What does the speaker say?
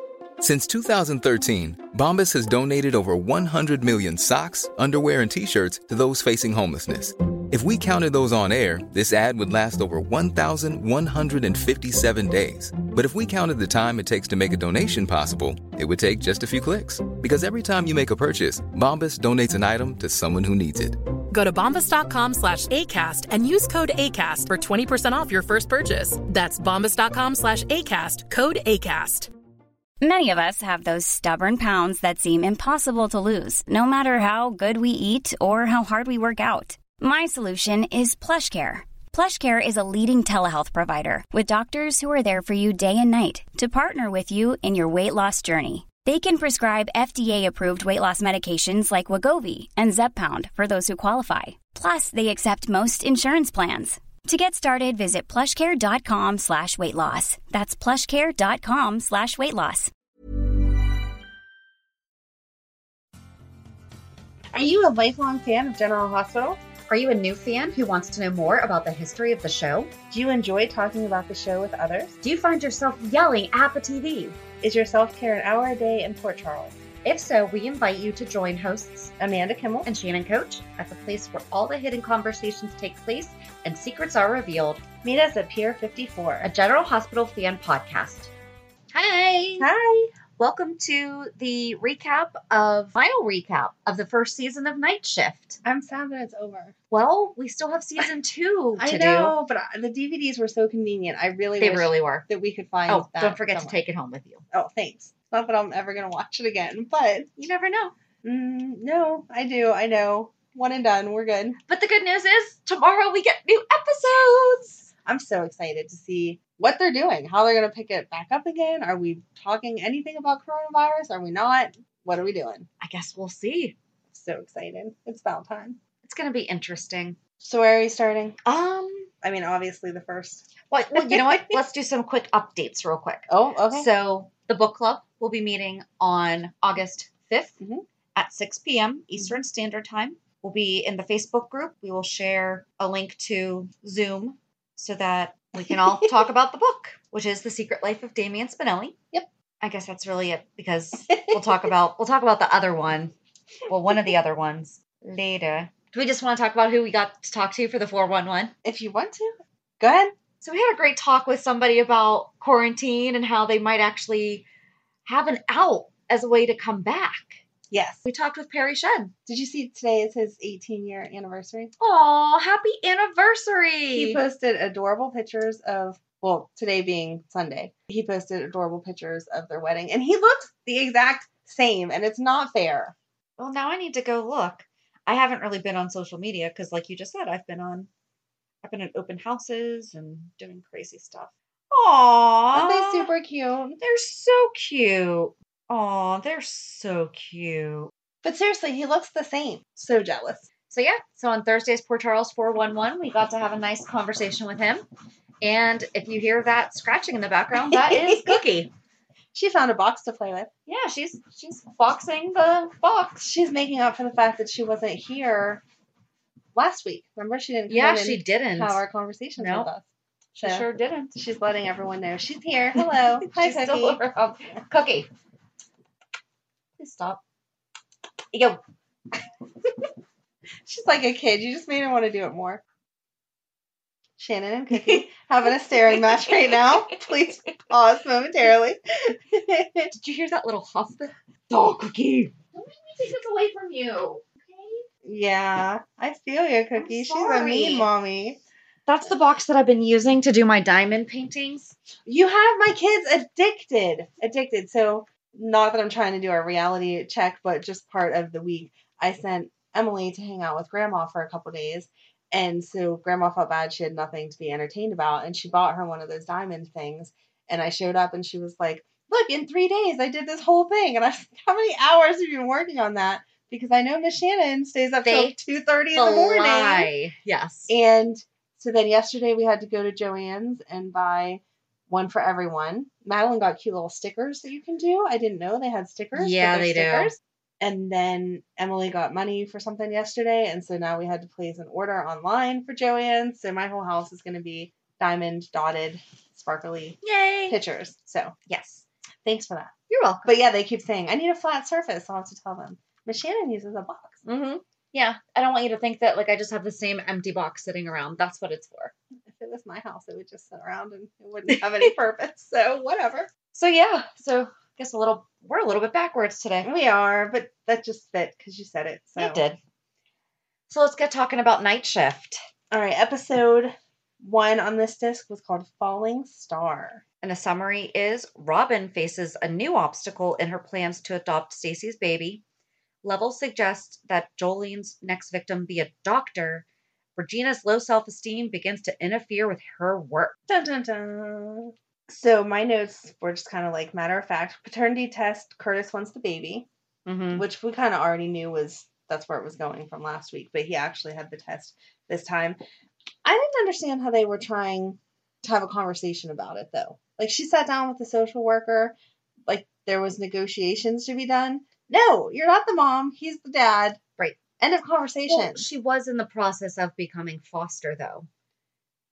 Since 2013, Bombas has donated over 100 million socks, underwear, and t shirts to those facing homelessness. If we counted those on air, this ad would last over 1,157 days. But if we counted the time it takes to make a donation possible, it would take just a few clicks. Because every time you make a purchase, Bombas donates an item to someone who needs it. Go to bombas.com slash ACAST and use code ACAST for 20% off your first purchase. That's bombas.com slash ACAST, code ACAST. Many of us have those stubborn pounds that seem impossible to lose, no matter how good we eat or how hard we work out. My solution is PlushCare. PlushCare is a leading telehealth provider with doctors who are there for you day and night to partner with you in your weight loss journey. They can prescribe FDA-approved weight loss medications like Wagovi and Zepbound for those who qualify. Plus, they accept most insurance plans. To get started, visit plushcare.com slash weight loss. That's plushcare.com slash weight loss. Are you a lifelong fan of General Hospital? Are you a new fan who wants to know more about the history of the show? Do you enjoy talking about the show with others? Do you find yourself yelling at the TV? Is your self care an hour a day in Port Charles? If so, we invite you to join hosts Amanda Kimmel, and Shannon Coach at the place where all the hidden conversations take place and secrets are revealed, meet us at Pier 54. a General Hospital fan podcast. Hi! Hi! Welcome to the recap of final recap of the first season of Night Shift. I'm sad that it's over. Well, we still have season two to I know, but I- the DVDs were so convenient. I do. really They wish really were. that we could find Oh, that. don't forget to somewhere. take it home with you. Oh, thanks. Not that I'm ever going to watch it again, but You never know. mm, no, I do. I know. One and done. We're good. But the good news is tomorrow we get new episodes. I'm so excited to see what they're doing, how they're going to pick it back up again. Are we talking anything about coronavirus? Are we not? What are we doing? I guess we'll see. So excited. It's about time. It's gonna be interesting. So where are we starting? Um, I mean, obviously the first. well, well, you know what? Let's do some quick updates real quick. Oh, okay. So the book club will be meeting on August 5th Mhm. at 6 p.m. Eastern Standard Time. We'll be in the Facebook group. We will share a link to Zoom so that we can all talk about the book, which is The Secret Life of Damian Spinelli. Yep. I guess that's really it because we'll talk about we'll talk about the other one. Well, one of the other ones later. Do we just want to talk about who we got to talk to for the 411? if you want to, go ahead. So we had a great talk with somebody about quarantine and how they might actually have an out as a way to come back. Yes. We talked with Perry Shen. Did you see today is his 18 year anniversary? Oh, happy anniversary! He posted adorable pictures of, well, today being Sunday, he posted adorable pictures of their wedding and he looks the exact same and it's not fair. well, now I need to go look. I haven't really been on social media because, like you just said, I've been on, I've been at open houses and doing crazy stuff. Aww, Aren't they super cute? They're so cute. Aw, they're so cute. But seriously, he looks the same. So jealous. So yeah, so on Thursday's Poor Charles 411, we got to have a nice conversation with him. And if you hear that scratching in the background, that is Cookie. She found a box to play with. Yeah, she's she's boxing the box. She's making up for the fact that she wasn't here last week. Remember, she didn't. come Yeah, in she and didn't. Have our conversations Nope. with us. She So, sure didn't. She's letting everyone know she's here. Hello, hi, She's Cookie. still around. Cookie. Please stop. Yo. She's like a kid. You just made her want to do it more. Shannon and Cookie having a staring match right now. Please pause momentarily. Did you hear that little huff? Oh, Cookie. Don't make me take this away from you. Okay. yeah, I feel you, Cookie. She's a sorry. mean mommy. That's the box that I've been using to do my diamond paintings. You have my kids addicted. Addicted. So, not that I'm trying to do a reality check, but just part of the week, I sent Emily to hang out with grandma for a couple days. And so, grandma felt bad she had nothing to be entertained about. And she bought her one of those diamond things. And I showed up and she was like, look, in three days I did this whole thing, and I how many hours have you been working on that? Because I know Miss Shannon stays up They till two thirty in the morning. July. Yes. And so then yesterday we had to go to Joanne's and buy one for everyone. Madeline got cute little stickers that you can do. I didn't know they had stickers. but Yeah, they're they do. stickers. And then Emily got money for something yesterday, and so now we had to place an order online for Joanne's. So my whole house is going to be diamond dotted, sparkly Yay. pictures. So Yes. thanks for that. You're welcome. But yeah, they keep saying I need a flat surface. I'll have to tell them. Miss Shannon uses a box. Mm-hmm. Yeah. I don't want you to think that like I just have the same empty box sitting around. That's what it's for. If it was my house, it would just sit around and it wouldn't have any purpose. So whatever. So yeah. So I guess a little we're a little bit backwards today. We are, but that just fit because you said it. So I did. So let's get talking about night shift. All right, episode one on this disc was called "Falling Star." And the summary is Robin faces a new obstacle in her plans to adopt Stacy's baby. Level suggests that Jolene's next victim be a doctor. Regina's low self esteem begins to interfere with her work. Dun dun dun. So my notes were just kind of like matter of fact. Paternity test. Curtis wants the baby, Mm-hmm. which we kind of already knew was that's where it was going from last week. But he actually had the test this time. I didn't understand how they were trying to have a conversation about it though. Like she sat down with the social worker, like there was negotiations to be done. No, you're not the mom. He's the dad. Right. End of conversation. Well, she was in the process of becoming foster, though,